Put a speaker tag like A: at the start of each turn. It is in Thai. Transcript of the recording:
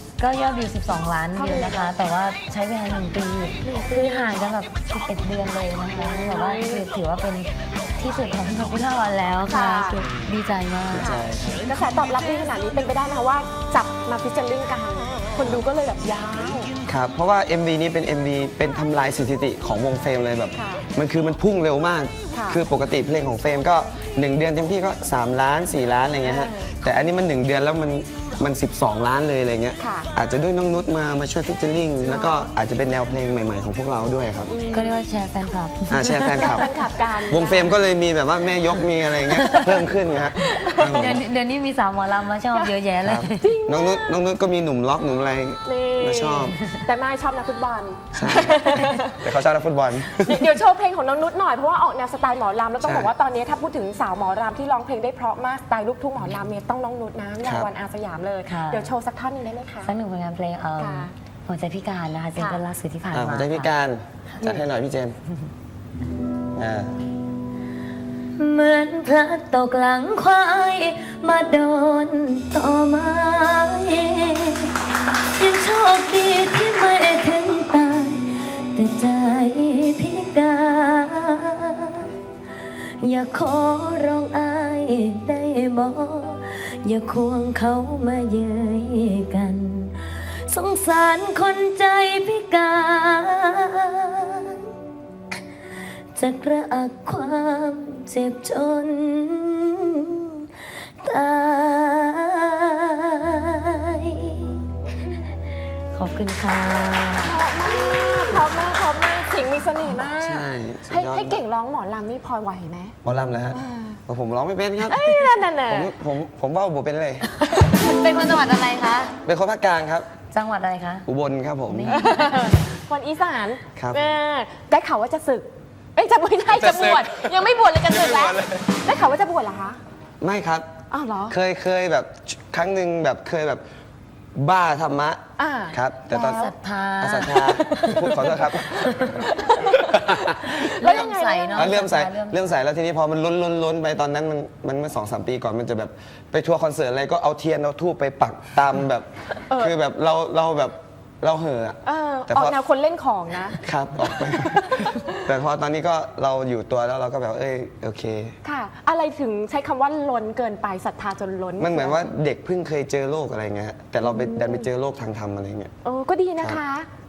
A: ก็ยอดวิว 12 ล้านวิวนะคะ แต่ว่าใช้เวลาหนึ่งปีคือห่างกันแบบ11เดือนเลยนะคะแบบว่าคือถือว่าเป็นที่สุดของพิธาวันแล้วค่ะ
B: ค่ะ
A: คือดีใจมาก
C: ใช่
B: กระแสตอบรับดีขนาดนี้เป็นไปได้ไหมคะว่าจับมาฟิชเชอร์ลิงกัน คนดูก็เลยแบบยาว
C: ครับ เพราะว่า MV นี้เป็น MV เป็นทำลายสถิติของวงเฟรมเลยแบบ
B: ค่ะ
C: มันคือมันพุ่งเร็วมาก
B: ค่ะ
C: คือปกติเพลงของเฟรมก็ 1 เดือนเต็มที่ก็ 3 ล้าน 4 ล้านอะไรเงี้ยฮะ แต่อันนี้มัน 1 เดือนแล้วมัน มัน 12 ล้านเลยอะไรเงี้ย
B: ค่ะ
C: อาจจะด้วยน้องนุชมามาช่วยฟิชเจอริงแล้วก็อาจจะเป็นแนวเพลงใหม่ ๆ ของพวกเราด้วยครับ
A: ก็เรียกว่าแชร์แฟนคลับ
C: อ่าแชร์แฟนคลับ
B: แฟนคลับกัน
C: วงเฟรมก็เลยมีแบบว่าแม่ยกมีอะไรเงี้ย เพิ่มขึ้นนะฮะครับผม
A: เดี๋ยวนี้เดี๋ยวนี้มีสาวหมอลำมาชอบเยอะแยะเล
C: ค
A: ย
C: รับน้องนุชน้องนุชก็มีหนุ่มล็อกหนุ่มอะไร
B: นี่
C: มาชอบ
B: แต่ไม่ชอบนักฟุตบอล
C: ใช่แต่เขาชอบนักฟุตบอล
B: เดี๋ยวโชว์เพลงของน้องนุชหน่อยเพราะว่าออกแนวสไตล์หมอลำแล้วต้อง
C: ใช่
B: บอกว่าตอนนี้ถ้าพูดถึงสาวหมอลำที่ร้องเพลงได้เพราะมากสไตล์ลูกทุ่งหมอลำเนี่ยต้องน้องนุชนะ
C: ค
B: ยา
C: รับ
B: วันอาสยามเลย
A: ค่ะ
B: เดี๋ยวโชว์สักท่อนหนึงได้ไหมคะ
A: สักหนึ่งผลงานเพลงเอ่อ
B: ค่ะ
A: หัวใจพิการนะคะซิงเกิลล่าสุดที่ผ่าน
C: อ่า
A: มา
C: หัวใจพิ
A: ค่ะ
C: การจัดให้หน่อยพี่เจนอ่า
A: เหมือนพระตกหลังควาย มาโดนต่อไม้ยังโชคดีที่ไม่ถึงตายแต่ใจพิการ อย่าขอร้องอายได้บอก อย่าควงเขามาเย้ยกัน สงสารคนใจพิการจะกระอักความเจ็บจนตายขอบคุณค่ะ
B: เพราะมากเพราะมากเสียงมีเสน่ห์มาก
C: ใช่สุด
B: ให้
C: ยอด
B: ให้เก่งร้องหมอลำนี่พอไหวไหม
C: หมอลำแล้วฮะ ผมร้องไม่เป็นครับ
B: เอ้ยนั่นน่ะน่ะ
C: ผมผมผมว่าผมเป็นเลย
A: เป็นคนจังหวัดอะไรคะ
C: เป็นคนภาคกลางครับ
A: จังหวัดอะไรคะ
C: อุบลครับผม
B: คนอีสาน
C: ครับ
B: แม่ได้ข่าวว่าจะศึก เอ้ยจะไม่ใช่
C: จะ
B: จะ
C: ศึ
B: บ
C: ก
B: วชยังไม่บวชเลยจะศึกแล้ว
C: ยังไม่บวชเลย
B: ได้ข่าวว่าจะบวชเหรอคะ
C: ไม่ครับ
B: อ้าวเหรอ
C: เคยเคยแบบครั้งหนึ่งแบบเคยแบบ บ้าธรรมะ
B: อ่า
C: ครับ แต่ตอน
A: ศรัทธา
C: อะศรัทธาพูดขอโทษครับ
B: แล้วยังไง
A: เลื่อมใสเนอะ
C: แล้วเริ่มใส่
A: เริ่ม
C: เริ่มใส่แล้วทีนี้พอมันล้นล้นล้นไปตอนนั้นมันมันเมื่อสองสามปีก่อนมันจะแบบไปทัวร์คอนเสิร์ตอะไรก็เอาเทียนเอาทูบไปปักตามแบบ คือแบบเราเราแบบ เราเห่อะอะ
B: เออ
C: แต่
B: ออก
C: พอ
B: แนวคนเล่นของนะ
C: ครับออกไป แต่พอตอนนี้ก็เราอยู่ตัวแล้วเราก็แบบเอ้ยโอเค
B: ค่ะ อะไรถึงใช้คำว่าล้นเกินไปศรัทธาจนล้น
C: มันเหมือนว่าเด็กเพิ่งเคยเจอโลกอะไรเงี้ยฮะแต่เราไปดันไปเจอโลกทางธรรมอะไรเงี้ย
B: โอ้ก็ดีนะคะ